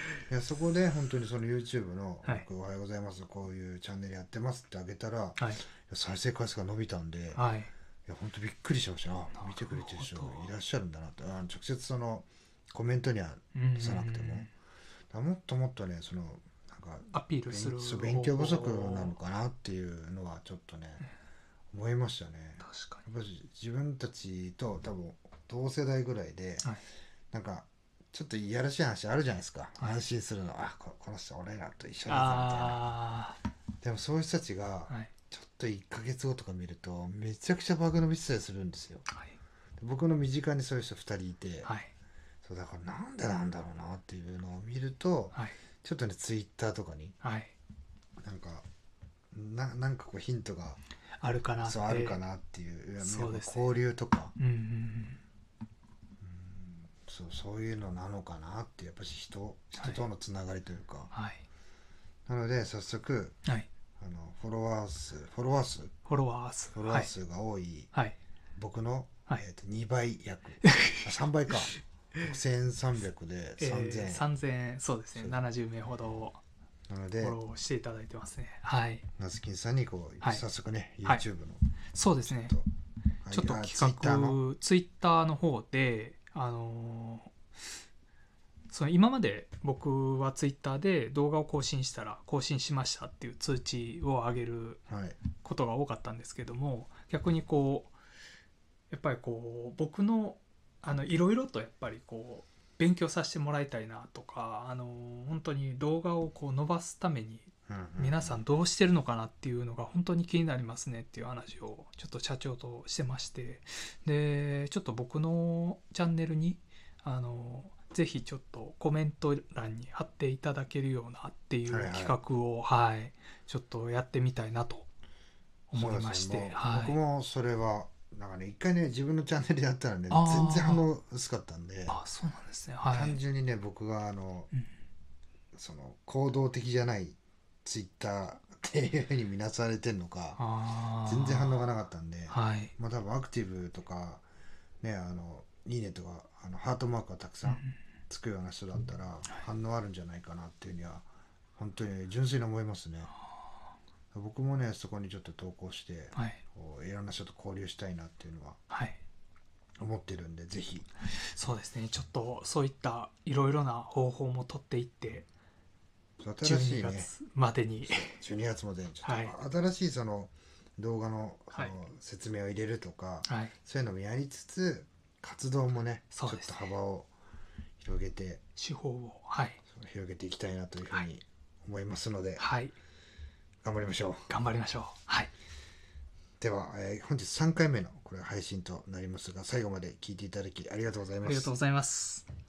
いやそこで本当にその YouTube の「はい僕おはようございますこういうチャンネルやってます」ってあげたら、いはいや再生回数が伸びたんで、いはいや本当びっくりしましたあなるほど見てくれてる人がいらっしゃるんだなってあの直接そのコメントにはうんさなくてもあもっともっとねそのなんかアピールするそう勉強不足なのかなっていうのはちょっとね思いましたねや確かにっぱり自分たちと多分同世代ぐらいで、はいなんかちょっといやらしい話あるじゃないですか、はい安心するのあここの人俺らと一緒だぞみたいなあでもそういう人たちがあはいちょっと1ヶ月後とか見るとめちゃくちゃバグ伸びしたりするんですよはいで僕の身近にそういう人2人いて、はいそうだからなんでなんだろうなっていうのを見るとはいちょっとねツイッターとかにはいなんかななんかこうヒントがあるかなってそうあるかなっていうそうですね交流とかうんうんうんそうそういうのなのかなってやっぱし人人とのつながりというか、はいなので早速はいあのフォロワー数フォロワー数フォロワー数フォロワー数が多い、はいはい僕の、はいえー、と2倍 約あ3倍か6300でえー3000、 3000そうですねそう70名ほどなのフでォローしていただいてますねはいナスキンさんにこう、はい早速ねはい YouTube のそうですねと、ちょっとあ企 Twitter の画ツイッターの方であのーその今まで僕はツイッターで動画を更新したら更新しましたっていう通知を上げるはいことが多かったんですけども逆にこうやっぱりこう僕のあのいろいろとやっぱりこう勉強させてもらいたいなとかあの本当に動画をこう伸ばすために皆さん、んどうしてるのかなっていうのが本当に気になりますねっていう話をちょっと社長としてましてでちょっと僕のチャンネルにあのぜひちょっとコメント欄に貼っていただけるようなっていうはいはい企画をはい、ちょっとやってみたいなと思いましそうてですねもうは僕いもそれはなんかね一回ね自分のチャンネルやったらねあー全然反応薄かったんであそうなんですねはい単純にね僕があの、うんその行動的じゃないツイッターっていうふうに見なされてるのかあー全然反応がなかったんで、はいまあ多分アクティブとかねあのいいねとかあのハートマークがたくさんつくような人だったら反応あるんじゃないかなっていうには本当に純粋に思いますね僕もねそこにちょっと投稿してはいこういろんな人と交流したいなっていうのははい思ってるんでぜひそうですねちょっとそういったいろいろな方法も取っていって新し12いね月ま でに、 12月までにちょっはいと新しいその動画のそはいの説明を入れるとかはい、そういうのもやりつつ活動もねちょそっうですとね幅を広げて手法をはい、広げていきたいなというふうはに思いますのではい、頑張りましょう頑張りましょうはいでは、えー本日3回目のこれ配信となりますが最後まで聞いていただきありがとうございあまりがすとうございます